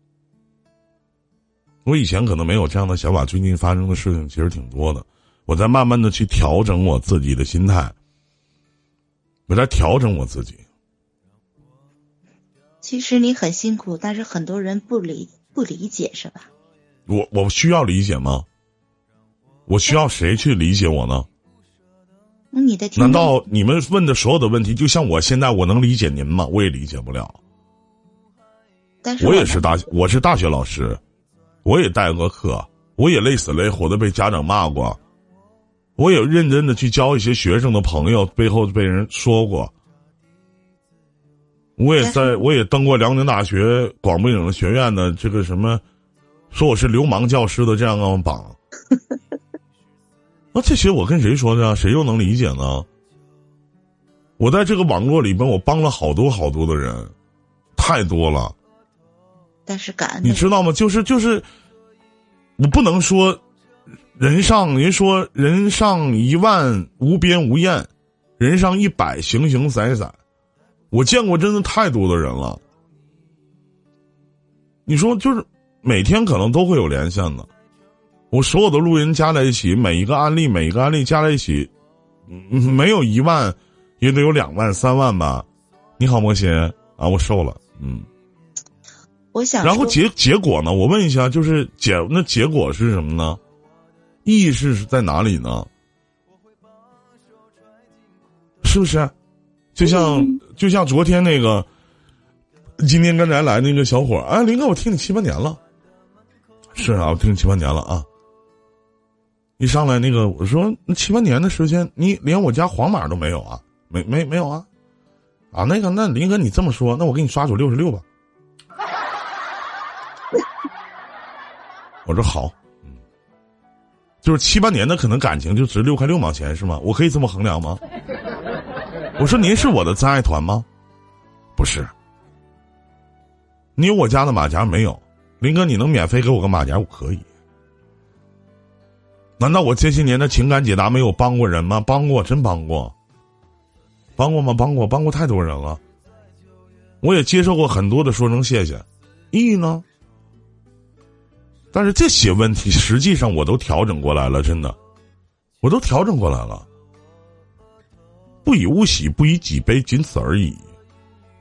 我以前可能没有这样的想法，最近发生的事情其实挺多的。我在慢慢的去调整我自己的心态，我在调整我自己。其实你很辛苦，但是很多人不理不理解，是吧？我我需要理解吗？我需要谁去理解我呢？那你的难道你们问的所有的问题，就像我现在我能理解您吗？我也理解不了。但是我也是大，我是大学老师，我也带过课，我也累死累活的被家长骂过，我也认真的去教一些学生的朋友，背后被人说过。我也在，我也登过辽宁大学广播影视学院的这个什么，说我是流氓教师的这样的榜。那这些我跟谁说的？谁又能理解呢？我在这个网络里边，我帮了好多好多的人，太多了。但是感恩，你知道吗？就是就是，我不能说人上人说人上一万无边无厌，人上一百形形色色。我见过真的太多的人了。你说就是每天可能都会有连线的。我所有的录音加在一起，每一个案例，每一个案例加在一起，没有一万，也得有两万、三万吧。你好，摩羯啊，我瘦了，嗯。我想。然后结结果呢？我问一下，就是结那结果是什么呢？意识是在哪里呢？是不是？就像就像昨天那个，今天刚才来那个小伙儿，林哥，我听你七八年了。是啊，我听你七八年了啊。一上来那个，我说那七八年的时间，你连我家黄马都没有啊？没没没有啊？啊，那个那林哥，你这么说，那我给你刷组六十六吧。我说好，嗯，就是七八年的可能感情就值六块六毛钱是吗？我可以这么衡量吗？我说您是我的真爱团吗？不是。你有我家的马甲没有？林哥，你能免费给我个马甲？我可以。难道我这些年的情感解答没有帮过人吗？帮过，真帮过。帮过吗？帮过，帮过太多人了。我也接受过很多的说声谢谢，意义呢？但是这些问题实际上我都调整过来了，真的，我都调整过来了。不以物喜，不以己悲，仅此而已。